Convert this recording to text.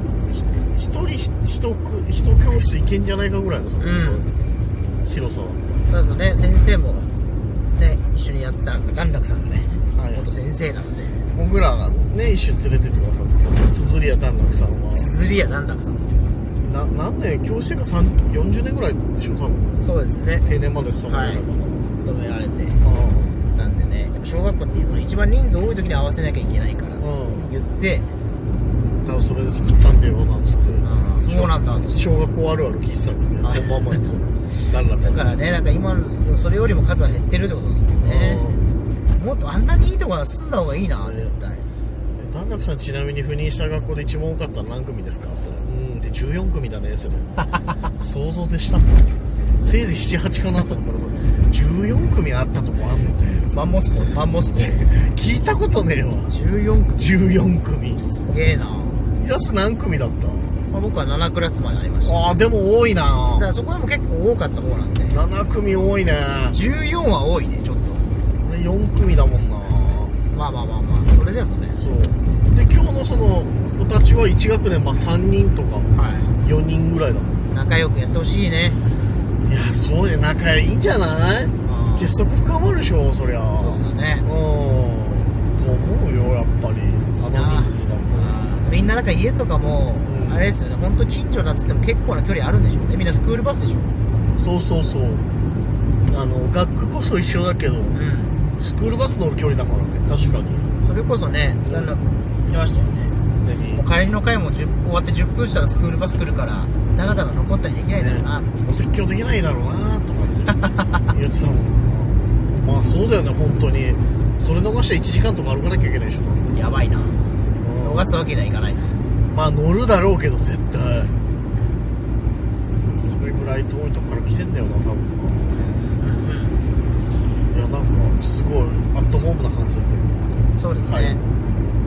ひ一人ひ一く一教室いけんじゃないかぐらいのさ、ん広さはまずね先生もね一緒にやってた段落さんがね、はい元先生なので僕らがね一緒に連れてってくださってさ綴りや段落さんはすりや段落さんな何年教師生が3 40年ぐらいでしょ多分そうですね定年まで勤めてたから、勤められてあなんでねやっぱ小学校ってその一番人数多い時に合わせなきゃいけないからあうん言って多分それで作ったんだよなんつってああそうなんだって小学校あるある聞いてたみたあいな本番前にそう 段落ださんからねなんか今のそれよりも数は減ってるってことですもんねもっとあんなにいいとこは住んだ方がいいな絶対え段落さんちなみに赴任した学校で一番多かったの何組ですか?」って言ったらうん」で14組だね」それ 想像でしたせいぜい78かなと思ったらさ14組あったとこあんのねマンモス校 マンモス校聞いたことねえわ14組14組すげえな、やす何組だっまあ、僕は7クラスまでありましたたああでも多いなだからそこでも結構多かった方なんで7組多いね14は多いねちょっ俺4組だもんなとまあまあまあまあそれでもねそうで今日のその子たちは1学年、まあ、3人とかは4人ぐらいだもんい仲良くやってほしいねいやそうね仲いいんじゃないあー結束深まるでしょそりゃそうっすよねうんと思うよやっぱりあの人数だみんななんか家とかも、うんあれですよね本当近所だっつっても結構な距離あるんでしょうねみんなスクールバスでしょとそうそうそうあの学区こそ一緒だけどうんスクールバス乗る距離だからね確かにそれこそね旦那言いましたよねもう帰りの会も10終わって10分したらスクールバス来るからだらだら残ったりできないだろうなって、ねお説教できないだろうなとかって言ってたもん なまあそうだよね本当にそれ逃して1時間とか歩かなきゃいけないでしょ多分やばいな逃すわけにはいかないなまあ乗るだろうけど絶対それぐらい遠いとこから来てんだよな多分なうんいやなんかすごいアットホームな感じだったけどそうですね、はい